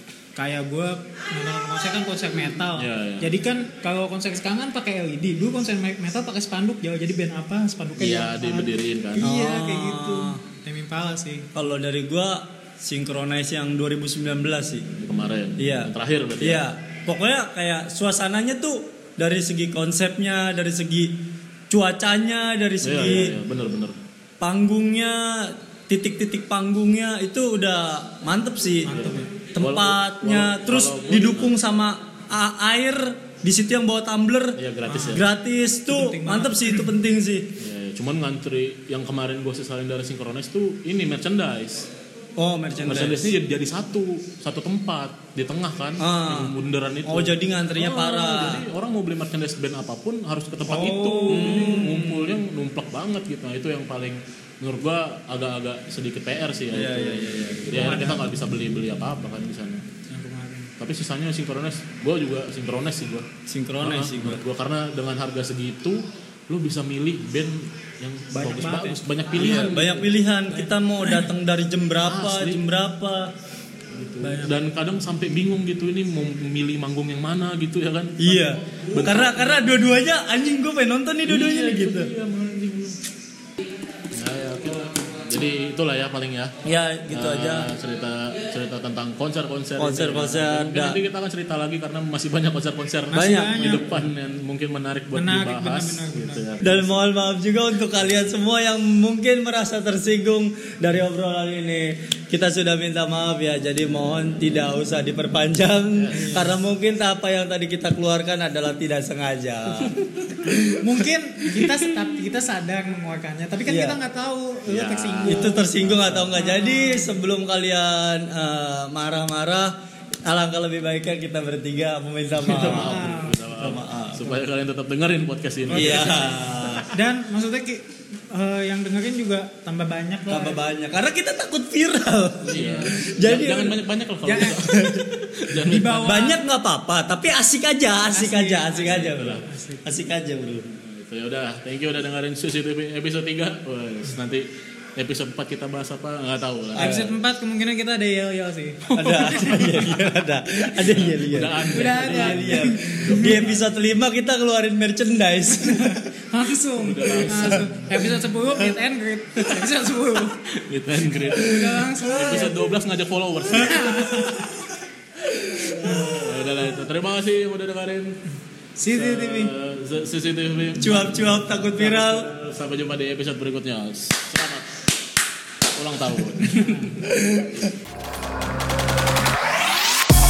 kayak gue nonton konser kan konser metal. Iya, iya. Jadi kan kalau konser sekarang kan pakai LED. Dulu konser me- metal pakai spanduk ya. Jadi band apa spanduknya Iya, di apaan. diberdiriin kan. Iya, Oh. kayak gitu. Tame Impala sih. Kalau dari gua Synchronize yang 2019 sih. Kemarin. Iya. Yang terakhir berarti. ya? Iya, pokoknya kayak suasananya tuh dari segi konsepnya, dari segi cuacanya, dari Iya, segi iya, iya, bener-bener. panggungnya, titik-titik panggungnya itu udah mantep sih. Mantep ya. Tempatnya, Walau- terus walaupun- didukung sama a- air di situ yang bawa tumbler Iya, gratis ya. gratis tuh penting mantep sih itu penting sih. Iya, iya. cuman ngantri yang kemarin gue sesalin dari Synchronize tuh ini merchandise. Oh merchandise. Merchandise-nya jadi, jadi satu, satu tempat di tengah kan, Ah. yang bundaran itu. Oh jadi Oh, ngantrinya parah. Jadi orang mau beli merchandise band apapun harus ke tempat Oh. itu. Jadi ngumpulnya numplak banget gitu. Nah, itu yang paling menurut gua agak-agak sedikit PR sih ya. itu. Iya, iya, iya, iya. Jadi akhirnya kita nggak bisa beli-beli apa-apa kan di sana. Yang kemarin. Tapi sisanya sinkronis. Gua juga sinkronis sih gua. Sinkronis Ah, sih gua. menurut gua karena dengan harga segitu lu bisa milih band yang Banyak bagus-bagus, banget ya? banyak pilihan. Iya, Banyak pilihan kita mau datang dari jam berapa, Asli. jam berapa. gitu. Dan kadang sampai bingung gitu ini mau milih manggung yang mana gitu ya kan. Iya. Karena karena dua-duanya anjing gue pengen nonton nih dua-duanya nih gitu. Iya, anjing. Ya, ya, oke lah. Jadi itulah ya paling ya. Ya gitu Eh, aja. cerita cerita tentang konser-konser. ini. Konser-konser, Mungkin dah. Nanti kita akan cerita lagi karena masih banyak konser-konser Banyak. di depan yang mungkin menarik buat Menarik, dibahas benar, benar, gitu ya. Dan mohon maaf juga untuk kalian semua yang mungkin merasa tersinggung dari obrolan ini. Kita sudah minta maaf ya, jadi mohon tidak usah diperpanjang Iya. karena mungkin apa yang tadi kita keluarkan adalah tidak sengaja. mungkin kita tapi kita sadar mengeluarkannya tapi kan Iya. kita nggak tahu lu Iya. tersinggung Itu tersinggung atau enggak. Jadi sebelum kalian eh, marah-marah, alangkah lebih baiknya kita bertiga meminta maaf. Minta maaf. ya. Supaya kalian tetap dengerin podcast ini. Iya. dan maksudnya ki, eh, yang dengerin juga tambah banyak lah tambah banyak karena kita takut viral Iya. Jadi- jangan banyak-banyak lah kalau Jangan. bisa. Jangan di bawah banyak nggak apa-apa tapi asik aja asik, Asik, aja asik, aja bro asik. asik aja bro Itu ya udah, thank you udah dengerin Susi TV episode 3. Wes, nanti episode 4 kita bahas apa nggak tahu lah. episode 4 kemungkinan kita ada yel yel sih ada iya iya ada ada iya iya Udah aneh. Udah Iya, ada. iya. di episode 5 kita keluarin merchandise langsung, langsung. episode 10 meet and greet episode 10 Meet and greet. udah langsung Episode 12 ngajak followers. ya udah lah itu. Terima kasih yang udah dengerin. CCTV Eh, Z- CCTV. cuap-cuap takut viral Sampai jumpa di episode berikutnya. Selamat ulang tahun.